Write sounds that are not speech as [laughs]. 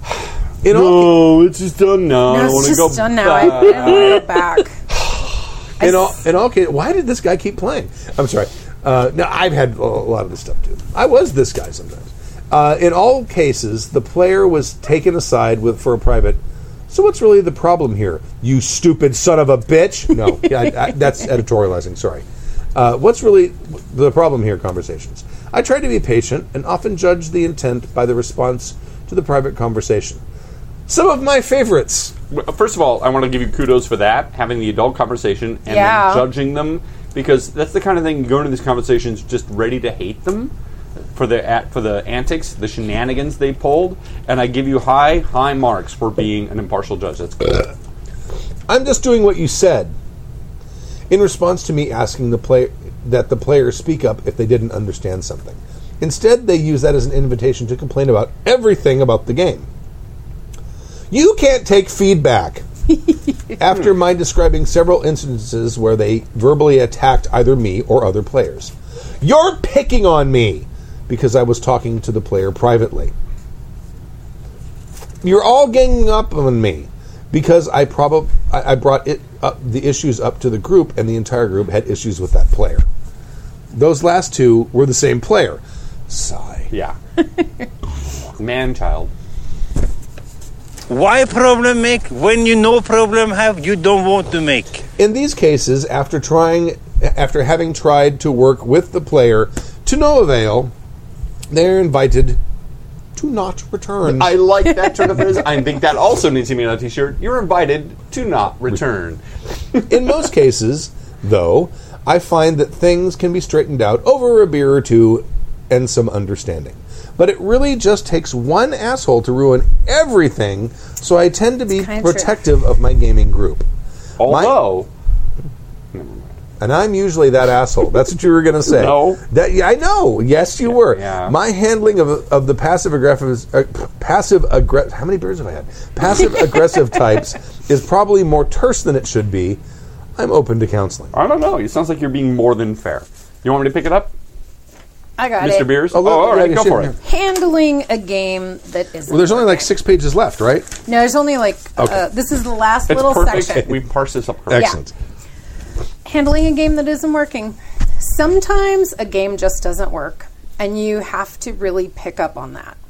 in all, No, it's just done now. I No, don't it's wanna go just done now. I, I don't want to go back. in all, in all cases why did this guy keep playing i'm sorry uh, no i've had a lot of this stuff too i was this guy sometimes uh, in all cases the player was taken aside with for a private so what's really the problem here you stupid son of a bitch no yeah, I, I, that's editorializing sorry uh, what's really the problem here conversations i tried to be patient and often judged the intent by the response to the private conversation some of my favorites Well, Uh, First of all, I want to give you kudos for that, having the adult conversation and Yeah. then judging them, because that's the kind of thing you go into these conversations just ready to hate them for the at, for the antics, the shenanigans they pulled, and I give you high high marks for being an impartial judge. That's good. I'm just doing what you said. In response to me asking the player that the player speak up if they didn't understand something. Instead, they use that as an invitation to complain about everything about the game. You can't take feedback. After my describing several instances where they verbally attacked either me or other players. You're picking on me because I was talking to the player privately. You're all ganging up on me because I probably I, I brought it up, the issues up to the group, and the entire group had issues with that player. Those last two were the same player. Sigh. [laughs] Yeah, man child. Why problem make when you no problem have you don't want to make? In these cases, after trying, after having tried to work with the player to no avail, They're invited to not return. I like that turn of phrase. I think that also needs to be on a T-shirt. You're invited to not return. In most cases, though, I find that things can be straightened out over a beer or two and some understanding. But it really just takes one asshole to ruin everything, so I tend to be kinda true. protective of my gaming group. Although, And I'm usually that asshole. That's what you were going to say. [laughs] No. That yeah, I know. Yes, you were. yeah. My handling of, of the passive aggressive uh, passive aggressive how many beers have I had? Passive aggressive types is probably more terse than it should be. I'm open to counseling. I don't know. Oh, It sounds like you're being more than fair. You want me to pick it up, I got Mr. it. Beers? Oh, Oh, look, all right, yeah, go shit, for yeah. it. Handling a game that isn't. Well, there's only like six pages left, right? No, there's only like. Uh, this is the last It's little perfect. section. We parse this up perfectly. Excellent. handling a game that isn't working. Sometimes a game just doesn't work, and you have to really pick up on that.